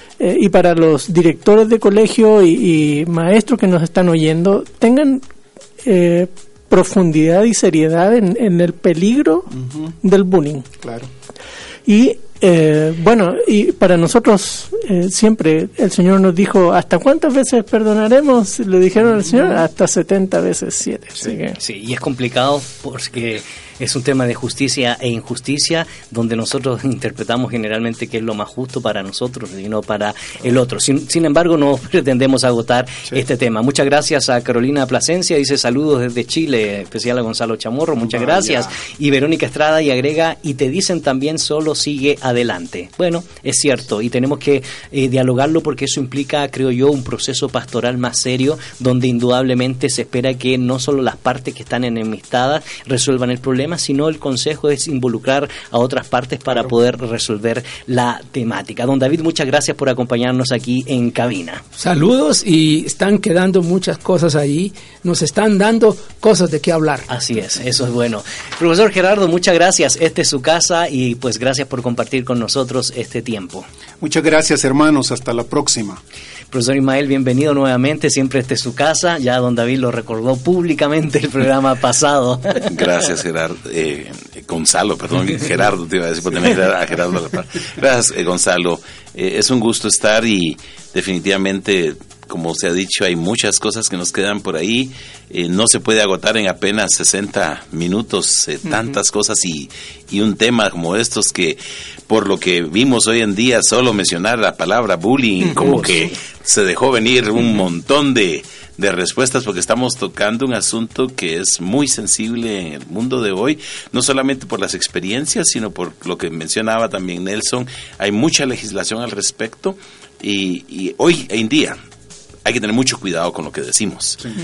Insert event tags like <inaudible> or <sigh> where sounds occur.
eh, y para los directores de colegio y, y maestros que nos están oyendo, tengan eh, profundidad y seriedad en, en el peligro del bullying. Claro. Y eh, bueno, y para nosotros eh, siempre el Señor nos dijo, ¿hasta cuántas veces perdonaremos? Le dijeron al Señor, hasta 70 veces 7. Así que, Sí, y es complicado porque es un tema de justicia e injusticia donde nosotros <laughs> interpretamos generalmente que es lo más justo para nosotros y no para el otro. Sin, sin embargo, no <laughs> pretendemos agotar este tema. Muchas gracias a Carolina Plasencia, dice saludos desde Chile, especial a Gonzalo Chamorro, muchas Vaya. gracias. Y Verónica Estrada y agrega, y te dicen también solo sigue adelante. Bueno, es cierto, y tenemos que eh, dialogarlo porque eso implica, creo yo, un proceso pastoral más serio, donde indudablemente se espera que no solo las partes que están enemistadas resuelvan el problema, sino el consejo es involucrar a otras partes para poder resolver la temática. Don David, muchas gracias por acompañarnos aquí en cabina. Saludos y están quedando muchas cosas ahí. Nos están dando cosas de qué hablar. Así es, eso es bueno. Profesor Gerardo, muchas gracias. Esta es su casa y pues gracias por compartir con nosotros este tiempo. Muchas gracias, hermanos. Hasta la próxima. Profesor Ismael, bienvenido nuevamente. Siempre esta es su casa. Ya don David lo recordó públicamente el programa <laughs> pasado. Gracias, Gerardo. eh, Gonzalo, perdón, <laughs> Gerardo, te iba a decir, por tener a Gerardo a la par. Gracias, eh, Gonzalo. Eh, es un gusto estar y definitivamente, como se ha dicho, hay muchas cosas que nos quedan por ahí. Eh, no se puede agotar en apenas 60 minutos eh, tantas cosas y, y un tema como estos que, por lo que vimos hoy en día, solo mencionar la palabra bullying, como que se dejó venir un montón de, de respuestas porque estamos tocando un asunto que es muy sensible en el mundo de hoy, no solamente por las experiencias, sino por lo que mencionaba también Nelson, hay mucha legislación al respecto y, y hoy en día hay que tener mucho cuidado con lo que decimos.